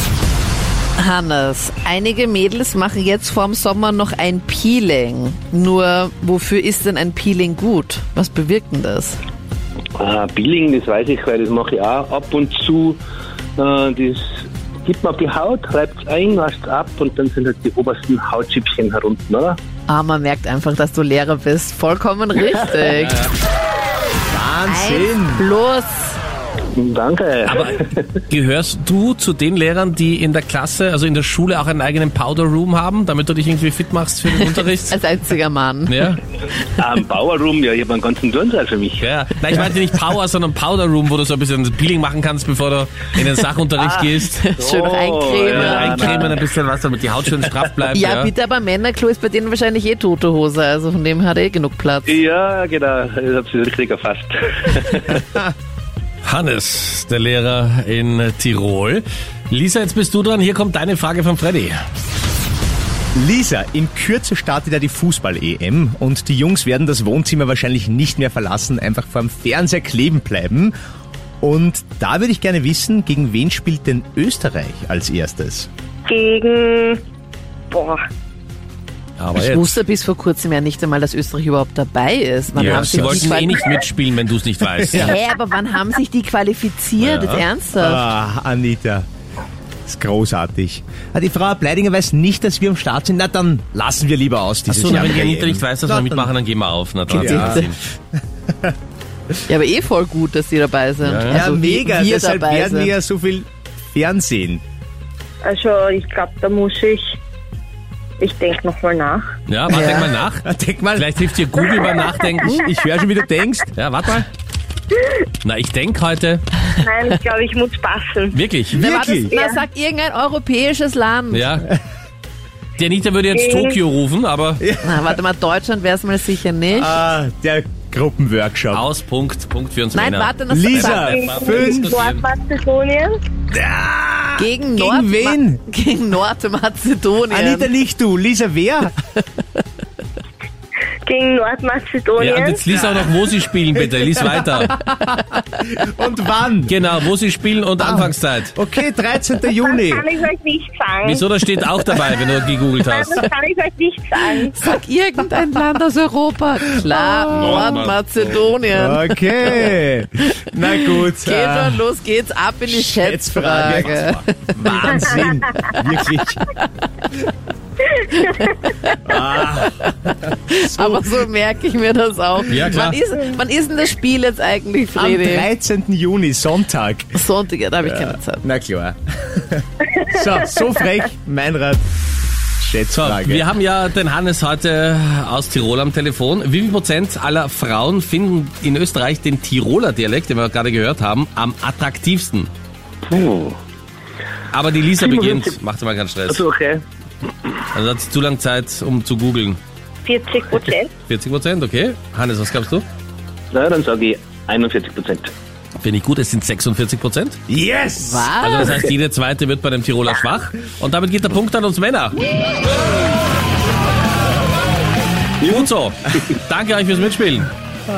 Hannes, einige Mädels machen jetzt vorm Sommer noch ein Peeling. Nur, wofür ist denn ein Peeling gut? Was bewirkt denn das? Ah, Peeling, das weiß ich, weil das mache ich auch ab und zu. Äh, das gibt man auf die Haut, reibt es ein, wascht ab und dann sind halt die obersten Hautschüppchen herunten, oder? Ah, man merkt einfach, dass du Lehrer bist. Vollkommen richtig. Wahnsinn. Los! Danke. Aber gehörst du zu den Lehrern, die in der Klasse, also in der Schule auch einen eigenen Powder Room haben, damit du dich irgendwie fit machst für den Unterricht? Als einziger Mann. Ja, Am Bauerrum, ja, ich habe einen ganzen Turnsaal für mich. ja. Nein, ich meinte nicht Power, sondern Powder Room, wo du so ein bisschen Peeling machen kannst, bevor du in den Sachunterricht gehst. Schön noch Oh, eincremen. ja, Eincremen, ein bisschen was, damit die Haut schön straff bleibt. Ja, bitte, aber Männerklo ist bei denen wahrscheinlich eh tote Hose, also von dem hat er eh genug Platz. Ja, genau, ich habe es richtig erfasst. Hannes, der Lehrer in Tirol. Lisa, jetzt bist du dran. Hier kommt deine Frage von Freddy. Lisa, in Kürze startet ja die Fußball-EM und die Jungs werden das Wohnzimmer wahrscheinlich nicht mehr verlassen, einfach vor dem Fernseher kleben bleiben. Und da würde ich gerne wissen, gegen wen spielt denn Österreich als erstes? Gegen. Boah, Aber Ich wusste bis vor kurzem ja nicht einmal, dass Österreich überhaupt dabei ist. Wann ja, haben sie sich die wollten eh quali- nicht mitspielen, wenn du es nicht weißt. Hä, aber wann haben sich die qualifiziert? Jetzt ernsthaft? Ah, Anita. Das ist großartig. Ah, Die Frau Bleidinger weiß nicht, dass wir am Start sind. Na, dann lassen wir lieber aus dieses Achso, Jahr wenn die bei Anita EM. nicht weiß, dass Na, wir dann- mitmachen, dann gehen wir auf. Na, dann Ja. hat's keinen Sinn. Ja, aber eh voll gut, dass die dabei sind. Ja, Also wie- mega. Wir Deshalb dabei werden wir sind. ja so viel Fernsehen. also ich glaube, da muss ich. Ich denke nochmal nach. ja warte Ja. mal nach. Ah, Denk mal, Vielleicht hilft dir Google beim Nachdenken. ich höre schon, wie du denkst. Ja, warte mal. Na, ich denke heute. Nein, ich glaube, ich muss passen. Wirklich. Na, warte, Wirklich? Na, sag irgendein europäisches Land. Ja. Die Anita würde jetzt Gegen- Tokio rufen, aber Na, warte mal, Deutschland wäre es mal sicher nicht. Ah, der Gruppenworkshop. aus Punkt, Punkt für uns Nein, Männer. warte, das genau. Lisa, fünf. Nordmazedonien? Gegen, Gegen Nordma- wen? Gegen Nordmazedonien. Anita, nicht du. Lisa, wer? Gegen Ja, und Nordmazedonien? jetzt lies auch noch, wo sie spielen, bitte. Lies weiter. Und wann? Genau, wo sie spielen und Anfangszeit. Okay, 13. das Juni. kann ich euch nicht sagen. Wieso, das steht auch dabei, wenn du gegoogelt Nein, hast. das kann ich euch nicht sagen. Sag irgendein Land aus Europa. Klar, Ah. Nordmazedonien. Okay. Na gut. Geht ah, schon, los geht's, ab in die Schätzfrage. Schätzfrage. Wahnsinn. Wirklich. Aber so merke ich mir das auch. Ja, klar. Wann ist, wann ist denn das Spiel jetzt eigentlich, Am Fredi? 13. Juni, Sonntag. Sonntag, ja, da habe ich keine Zeit. Na klar. so, so frech, mein Rat. So, Schätzfrage. wir haben ja den Hannes heute aus Tirol am Telefon. Wie viel Prozent aller Frauen finden in Österreich den Tiroler Dialekt, den wir gerade gehört haben, am attraktivsten? Puh. Aber die Lisa 57. beginnt. Macht sie mal keinen Stress. Also, okay. Also hat sie zu lange Zeit, um zu googeln. 40 Prozent. 40 Prozent, okay. Hannes, was glaubst du? Na, dann sage ich 41 Prozent. Finde ich gut, es sind 46 Prozent. Yes! Also Was? das heißt, jede zweite wird bei dem Tiroler schwach. Und damit geht der Punkt an uns Männer. Gut so. Danke euch fürs Mitspielen.